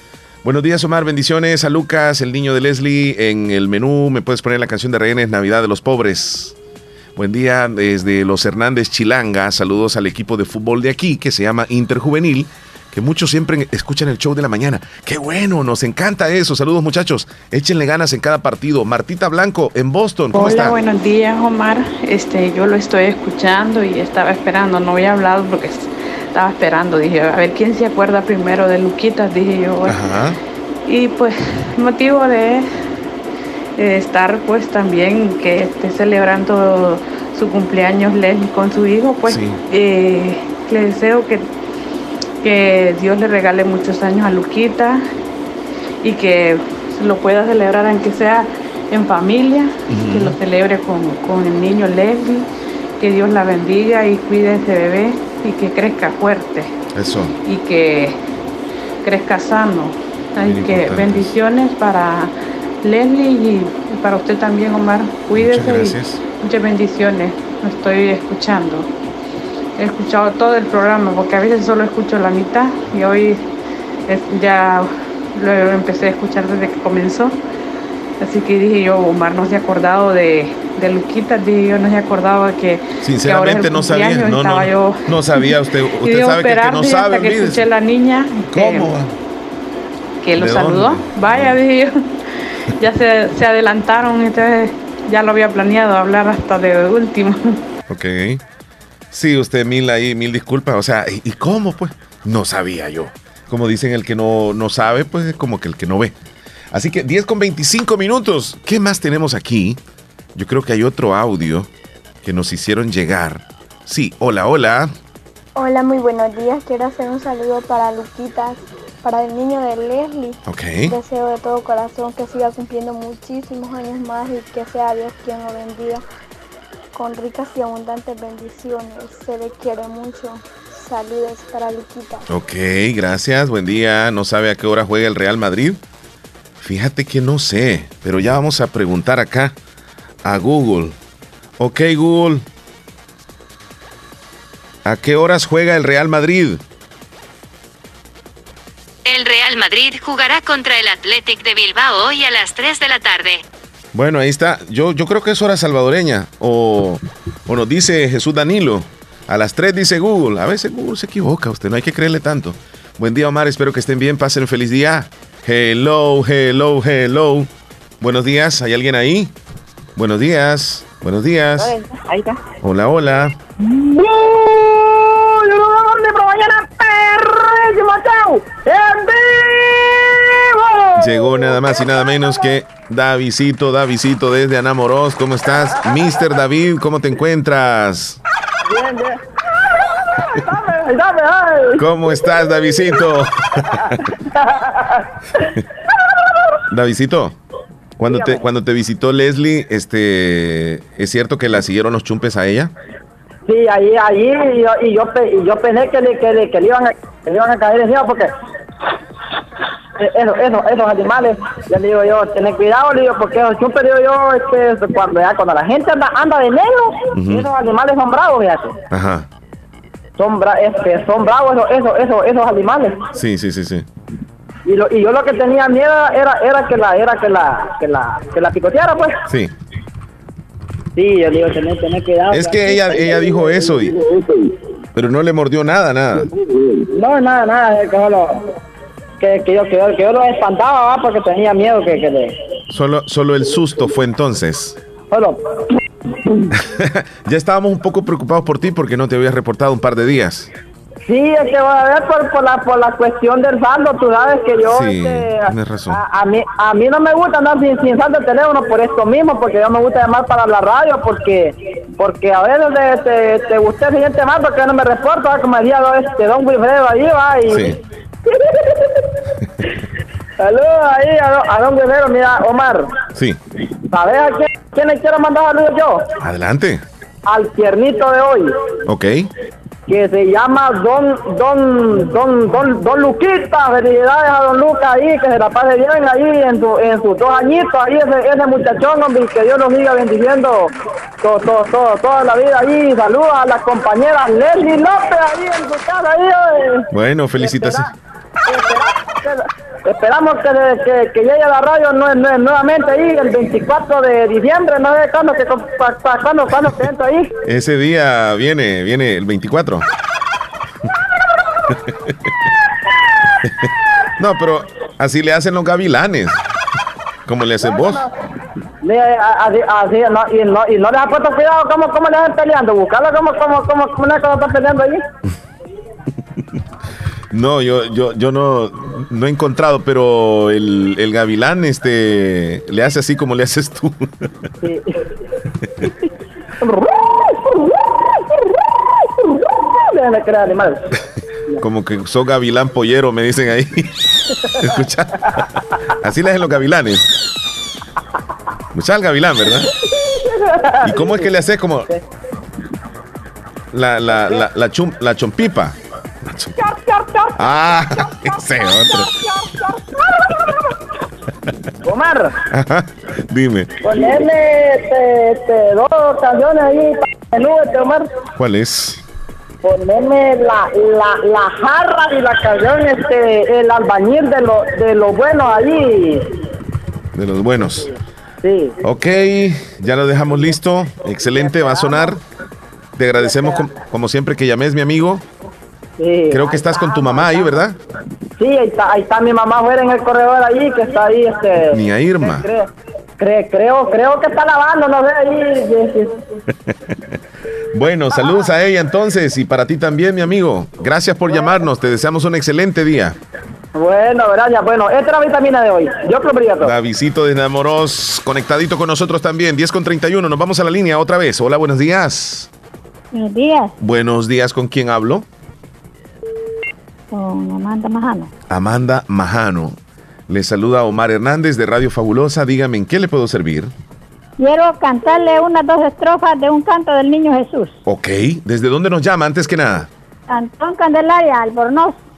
Buenos días Omar, bendiciones a Lucas, el niño de Leslie. En el menú me puedes poner la canción de Rehenes Navidad de los Pobres. Buen día desde los Hernández Chilanga. Saludos al equipo de fútbol de aquí que se llama Interjuvenil, que muchos siempre escuchan el show de la mañana. Qué bueno, nos encanta eso. Saludos muchachos. Échenle ganas en cada partido. Martita Blanco en Boston. ¿Cómo Hola, está? buenos días, Omar. Este, yo lo estoy escuchando y estaba esperando. No había hablado porque estaba esperando. Dije, a ver quién se acuerda primero de Luquitas, dije yo. Ajá. Y pues, motivo de estar pues también que esté celebrando su cumpleaños Leslie con su hijo, pues eh, le deseo que, que Dios le regale muchos años a Luquita y que lo pueda celebrar aunque sea en familia, que lo celebre con, con el niño Leslie, que Dios la bendiga y cuide a ese bebé y que crezca fuerte Eso. y que crezca sano. Así que bendiciones para Leslie y para usted también, Omar. Cuídese Muchas gracias. y muchas bendiciones. Lo estoy escuchando. He escuchado todo el programa porque a veces solo escucho la mitad y hoy es- ya lo empecé a escuchar desde que comenzó. Así que dije yo, Omar no se ha acordado de, de Luquita, dije yo no se de que, que Sinceramente el no sabía. No, no, yo no sabía usted. sabe que que no sabe, hasta que escuché la niña que, ¿Cómo? que lo ¿De saludó. dónde? Vaya, dije yo. Ya se, se adelantaron, entonces ya lo había planeado hablar hasta de último. Ok. Sí, usted mil ahí, mil disculpas. O sea, ¿y, y cómo pues? No sabía yo. Como dicen, el que no, no sabe, pues es como que el que no ve. Así que 10 con 25 minutos. ¿Qué más tenemos aquí? Yo creo que hay otro audio que nos hicieron llegar. Sí, hola, hola. Hola, muy buenos días. Quiero hacer un saludo para Luquitas, para el niño de Leslie. Ok. Deseo de todo corazón que siga cumpliendo muchísimos años más y que sea Dios quien lo bendiga con ricas y abundantes bendiciones. Se le quiere mucho. Saludos para Luquita. Ok, gracias. Buen día. ¿No sabe a qué hora juega el Real Madrid? Fíjate que no sé, pero ya vamos a preguntar acá a Google. Ok, Google. ¿A qué horas juega el Real Madrid? El Real Madrid jugará contra el Athletic de Bilbao hoy a las 3 de la tarde. Bueno, ahí está. Yo, yo creo que es hora salvadoreña. O, o nos dice Jesús Danilo. A las 3 dice Google. A veces Google se equivoca, usted no hay que creerle tanto. Buen día, Omar. Espero que estén bien. Pasen un feliz día. Hello, hello, hello. Buenos días. ¿Hay alguien ahí? Buenos días. Buenos días. Ahí está. Hola, hola. mañana, perrísimo show! ¡En vivo! Llegó nada más y nada menos que Davidito, Davidito desde Anamoros. ¿Cómo estás? Mr. David, ¿cómo te encuentras? Bien, bien. Dame, dame, ay. ¿Cómo estás, Davidito? Davidito, cuando te, cuando te visitó Leslie, este, ¿es cierto que la siguieron los chumpes a ella? Sí, allí, allí, y yo, y yo, y yo pensé que le, que le, que le iban, a, que le iban a caer encima porque eso, eso, esos animales, ya le digo yo, tener cuidado, le digo, porque chumpes, digo yo, este, cuando, ya, cuando la gente anda, anda de negro, Ujú. esos animales son bravos, fíjate. Ajá. Son, bra este, son bravos esos, esos, esos, esos animales. Sí, sí, sí, sí. Y, lo, y yo lo que tenía miedo era, era que la, era que la, que la, que la picoteara, pues. Sí. Sí, yo digo, tener, tener cuidado. Es que ella, ella dijo eso, y, pero no le mordió nada, nada. No, nada, nada, que, solo- que, que yo, que, yo, que yo lo espantaba, ¿va? porque tenía miedo que, que le, Solo, solo el susto fue entonces. Solo. ya estábamos un poco preocupados por ti porque no te habías reportado un par de días. Sí, es que a ver por, por, la, por la cuestión del saldo, tú sabes que yo... Sí, este, tienes razón. A, a mí, a mí no me gusta andar sin, sin saldo de teléfono por esto mismo, porque yo me gusta llamar para la radio, porque porque a veces te, te, te gusté el siguiente más porque no me reporto, ¿va? como decía este, don Wilfredo ahí, va, y... Sí. Saludos ahí a, don- a don Guerrero, mira, Omar, Sí. ¿sabes a quién, quién le quiero mandar saludos yo? Adelante. Al tiernito de hoy. Ok. que se llama Don Don Don Don, don Luquita, felicidades a Don Lucas ahí, que se la pase bien ahí en, su, en sus dos añitos, ahí ese, ese muchachón, hombre, que Dios nos siga bendiciendo todo, todo, todo, toda la vida ahí, saludos a la compañera Leslie López ahí en su casa ahí, oye. Bueno, felicitaciones. Esperamos que, que, que llegue a la radio nue- nue- nuevamente ahí el 24 de diciembre, no sé cuándo, que, cuándo, cuándo te entro ahí. Ese día viene, viene el 24. no, pero así le hacen los gavilanes. Como le hacen vos. A- Así, así, no, y, no, y no les ha puesto cuidado cómo, cómo le están peleando, buscarlo cómo, cómo, cómo, cómo están peleando ahí. No, yo, yo, yo no, no he encontrado, pero el, el gavilán este, le hace así como le haces tú. Sí. Como que sos gavilán pollero, me dicen ahí. Escucha. Así le hacen los gavilanes. Escucha al gavilán, ¿verdad? ¿Y cómo es que le haces como la, la, la, la, chum- la chompipa? Ah, ese otro. Omar, Ajá, Dime, ponerle este, este, dos canciones ahí para el este, Omar. ¿cuál es? Ponerme la, la, la jarra y la canción, este, el albañil de lo, de lo bueno ahí. De los buenos. Sí. Ok, ya lo dejamos listo. Excelente, va a sonar. Te agradecemos com- como siempre que llames, mi amigo. Sí. Creo que estás con tu mamá ahí, ¿verdad? Sí, ahí está, ahí está mi mamá fuera en el corredor ahí, que está ahí, este... Ni a Irma. Creo, cre- creo, creo que está lavando, no sé, ahí. Bueno, saludos a ella entonces y para ti también, mi amigo. Gracias por llamarnos. Te deseamos un excelente día. Bueno, gracias. Bueno, esta es la vitamina de hoy. Yo creo que Davidito de Enamoros, conectadito con nosotros también. 10 con 31. Nos vamos a la línea otra vez. Hola, buenos días. Buenos días, Buenos días, ¿con quién hablo? Con Amanda Majano. Amanda Majano. Le saluda Omar Hernández de Radio Fabulosa. Dígame, ¿en qué le puedo servir? Quiero cantarle unas dos estrofas de un canto del Niño Jesús. Ok, ¿desde dónde nos llama antes que nada? Antón Candelaria, Albornoz.